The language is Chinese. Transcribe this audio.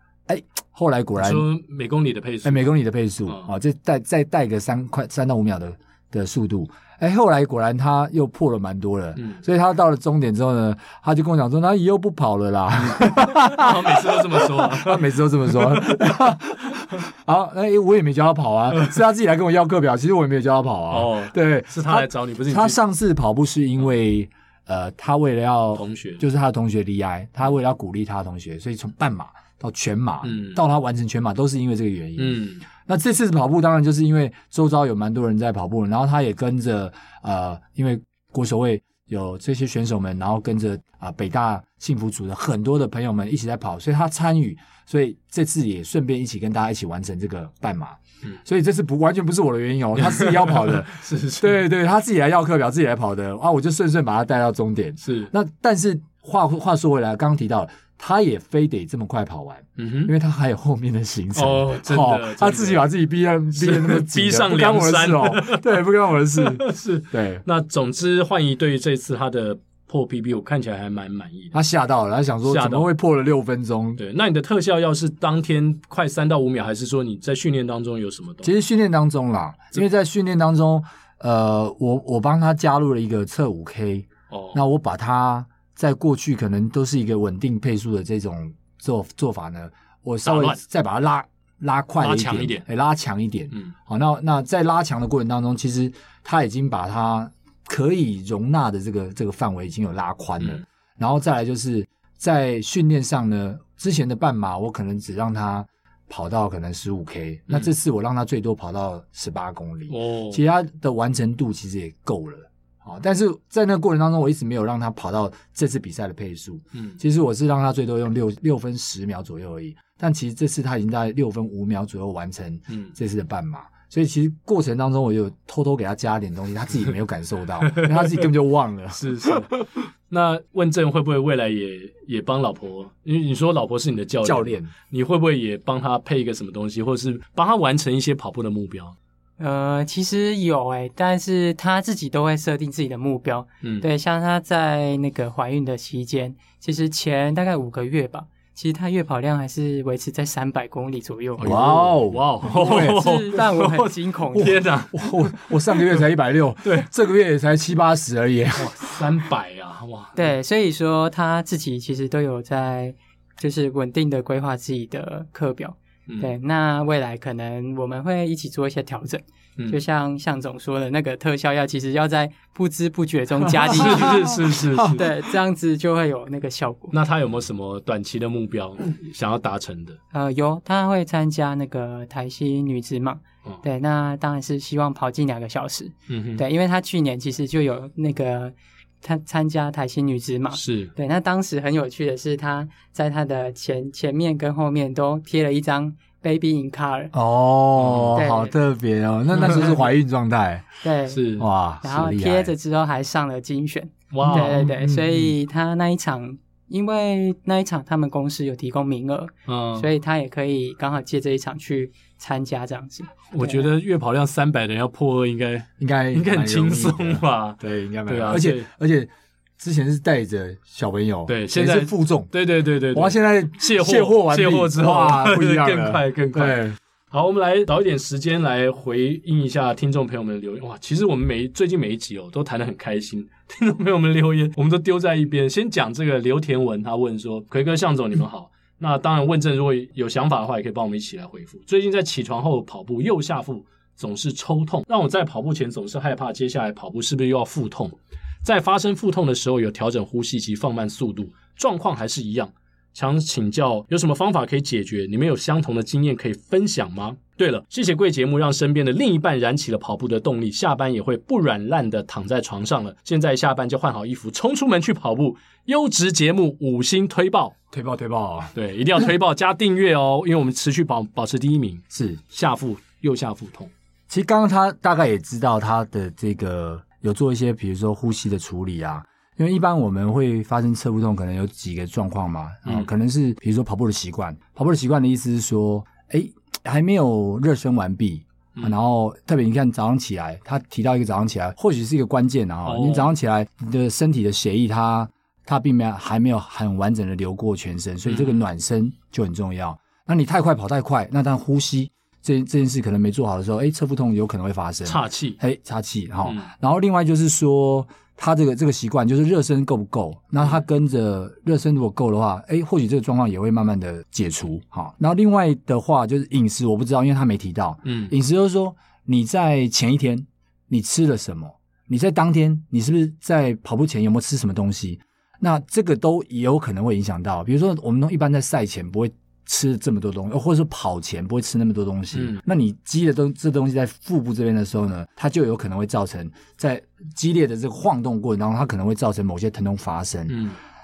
哎，后来果然说每公里的配速，哎，每公里的配速嗯啊，再带再带个三快三到五秒的的速度。哎，后来果然他又破了蛮多了，嗯所以他到了终点之后呢，他就跟我讲说，那以后不跑了嗯啦。我每次都这么说啊、 他每次都这么说。 好，那、哎我也没叫他跑啊，是他自己来跟我要课表，其实我也没有叫他跑啊。嗯哦，对，是他来找你，不是你他去上次跑步是因为呃，他为了要同学就是他的同学离开，他为了要鼓励他的同学，所以从半马到全马，嗯到他完成全马都是因为这个原因。嗯那这次跑步当然就是因为周遭有蛮多人在跑步，然后他也跟着呃，因为国手会有这些选手们，然后跟着啊、北大幸福组的很多的朋友们一起在跑，所以他参与，所以这次也顺便一起跟大家一起完成这个半马。嗯所以这次不完全不是我的原因哦，他自己要跑的， 是是对对，他自己来要课表，自己来跑的啊，我就顺顺把他带到终点。是那但是话话说回来，刚刚提到了，他也非得这么快跑完，嗯因哼。为他还有后面的行程。哦，真的，哦真的他自己把自己逼上逼得那么紧逼的上不干我的梁事山哦，对，不干我的事， 是。对那总之，幻怡对于这次他的破 PB，我看起来还蛮满意的。他吓到了，他想说吓到怎么会破了六分钟？对，那你的特效药是当天快三到五秒，还是说你在训练当中有什么东其西？实训练当中啦，因为在训练当中，呃，我我帮他加入了一个测五 K，哦，那我把他在过去可能都是一个稳定配速的这种做做法呢，我稍打微乱再把它拉拉快了拉强一一点哎，拉强一点，嗯好，那那在拉强的过程当中，其实他已经把他可以容纳的这个这个范围已经有拉宽了。嗯然后再来就是在训练上呢，之前的半马我可能只让他跑到可能十五 K，、那这次我让他最多跑到十八公里，嗯哦，其他的完成度其实也够了。好，但是在那个过程当中，我一直没有让他跑到这次比赛的配速。嗯，其实我是让他最多用六六分十秒左右而已，但其实这次他已经在六分五秒左右完成嗯这次的半马，所以其实过程当中我有偷偷给他加一点东西，他自己没有感受 到，因为他自己根本就忘了。是是。那问政会不会未来也也帮老婆？因为你说老婆是你 的教练，教练，你会不会也帮她配一个什么东西，或者是帮她完成一些跑步的目标？呃，其实有诶、但是他自己都会设定自己的目标。嗯，，对，像她在那个怀孕的期间，其实前大概五个月吧，其实她月跑量还是维持在三百公里左右。哇哦哎哇哦， 对，是让我很惊恐的。天哪，我我我上个月才一百六， 对，这个月也才七八十而已。 哇，三百啊，哇，对，所以说她自己其实都有在，就是稳定的规划自己的课表。嗯对，，那未来可能我们会一起做一些调整，嗯就像向总说的那个特效药，其实要在不知不 觉中加进去，是是是是是，。 对，这样子就会有那个效果。那他有没有什么短期的目标嗯想要达成的？呃，有，她会参加那个台西女子嘛？哦对，那当然是希望跑进两个小时。嗯哼，，对，因为她去年其实就有那个她参加台西女子嘛。是对，那当时很有趣的是，她在她的前前面跟后面都贴了一张 baby in car，哦嗯，对好特别哦！那那时候是怀孕状态，对，是，哇，然后好厉害贴着之后还上了精选，哇哦，对对对，嗯所以她那一场，因为那一场他们公司有提供名额，嗯，所以她也可以刚好借这一场去参加这样子。我觉得月跑量三百的人要破二应该应该应该很蛮容易轻的松？吧？对，应该蛮对啊而所以且而且之前是带着小朋友，对现在也是负重，对对对对对，哇，现在卸货卸货完毕卸货之后 哇不一样了更快更快对，好，我们来找一点时间来回应一下听众朋友们的留言。哇，其实我们每最近每一集哦，都谈得很开心。 听众朋友们留言，我们都丢在一边。先讲这个刘田文，他问说：“奎哥、向总，你们好。”那当然，问政如果有想法的话，也可以帮我们一起来回复。最近在起床后跑步，右下腹总是抽痛，让我在跑步前总是害怕接下来跑步是不是又要腹痛。在发生腹痛的时候，有调整呼吸及放慢速度，状况还是一样。想请教有什么方法可以解决？你们有相同的经验可以分享吗？对了，谢谢贵节目让身边的另一半燃起了跑步的动力，下班也会不软烂的躺在床上了。现在下班就换好衣服，冲出门去跑步。优质节目五星推爆，推爆推爆啊，对，一定要推爆加订阅哦，因为我们持续保保持第一名。是。下腹右下腹痛，其实刚刚他大概也知道他的这个有做一些，比如说呼吸的处理啊，因为一般我们会发生侧腹痛，可能有几个状况嘛，啊、嗯可能是比如说跑步的习惯，跑步的习惯的意思是说，哎，还没有热身完毕。嗯啊然后特别你看早上起来，他提到一个早上起来，或许是一个关键啊、哦你早上起来，你的身体的血液它它并没有还没有很完整的流过全身，所以这个嗯暖身就很重要。那你太快跑太快，那当然呼吸这这件事可能没做好的时候，哎，侧腹痛有可能会发生。岔气，嘿，岔气哈。嗯然后另外就是说，他这个这个习惯就是热身够不够？那他跟着热身如果够的话，哎，或许这个状况也会慢慢的解除哈。然后另外的话就是饮食，我不知道，因为他没提到。嗯饮食就是说你在前一天你吃了什么，你在当天你是不是在跑步前有没有吃什么东西？那这个都也有可能会影响到，比如说我们一般在赛前不会吃这么多东西，或者说跑前不会吃那么多东西。嗯那你积的东这东西在腹部这边的时候呢，它就有可能会造成在激烈的这个晃动过程当中，它可能会造成某些疼痛发生。嗯，